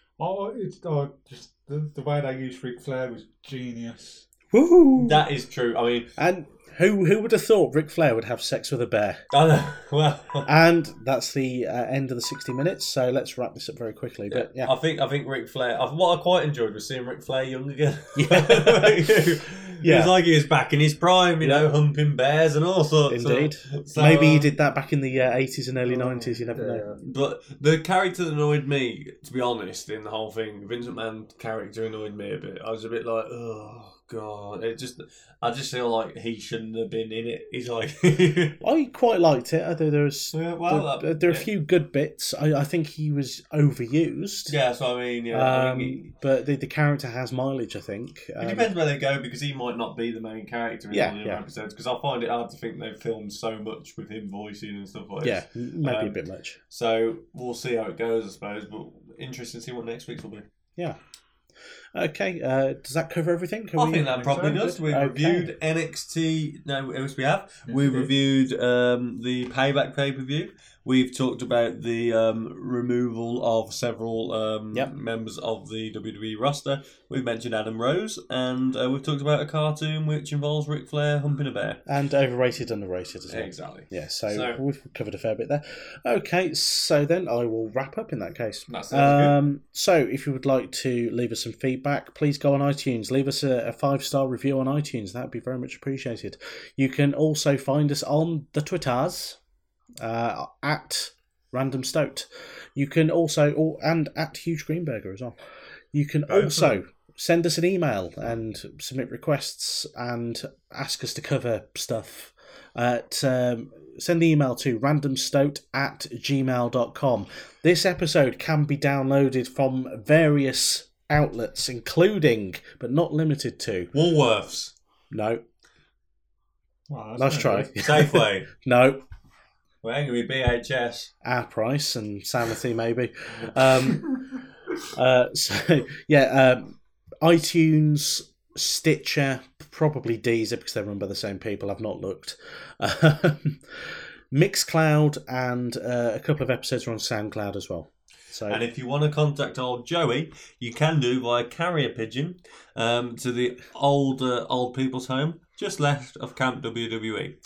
Oh, it's oh, just the, the way they used Ric Flair was genius. Woo! That is true. I mean, and who who would have thought Ric Flair would have sex with a bear? I know. Well, And that's the uh, end of the sixty minutes. So let's wrap this up very quickly. But yeah, I think I think Ric Flair. I, what I quite enjoyed was seeing Ric Flair young again. Yeah. It Yeah. was like he was back in his prime, you Yeah. know, humping bears and all sorts. indeed. So, Maybe he um, did that back in the uh, eighties and early Oh, nineties. You never know. But the character that annoyed me, to be honest, in the whole thing, Vincent Mann character annoyed me a bit. I was a bit like, oh god, it just, I just feel like he shouldn't have been in it. He's like, yeah, I quite liked it. I think there was well, there, that- there are a yeah. few good bits. I, I think he was overused. Yeah, that's what I mean. Yeah, I um, think he- but the, the character has mileage, I think. it Um, depends where they go because he might not be the main character in Yeah, all the other yeah. episodes. Because I find it hard to think they've filmed so much with him voicing and stuff like Yeah, this. maybe a Um, bit much. So we'll see how it goes, I suppose. But interesting to see what next week's will be. Okay, uh, does that cover everything? Can I we- think that probably does. We've Okay. reviewed NXT. No, yes, we have. Yes, we we did. reviewed um, the Payback pay per view. We've talked about the um, removal of several um, Yep. members of the WWE roster. We've mentioned Adam Rose, and uh, we've talked about a cartoon which involves Ric Flair humping a bear. and overrated, underrated as well. Exactly. Yeah, so, So- we've covered a fair bit there. Okay, so then I will wrap up in that case. That's Um, so if you would like to leave us some feedback, please go on iTunes. Leave us a, a five star review on iTunes. That would be very much appreciated. You can also find us on the Twitters uh, at Random Stoat. You can also, or, and at Huge Greenberger as well. You can Both of also send us an email and submit requests and ask us to cover stuff. At, um, send the email to randomstoat at gmail.com. This episode can be downloaded from various outlets, including, but not limited to, Woolworths, no, Well, nice try, Safeway, no, Well, anyway, BHS. our price and sanity maybe. Um, uh, so yeah, um, iTunes, Stitcher, probably Deezer because they're run by the same people. I've not looked. Um, Mixcloud and uh, a couple of episodes are on SoundCloud as well. So And if you want to contact old Joey, you can do via carrier pigeon um, to the old uh, old people's home just left of Camp WWE.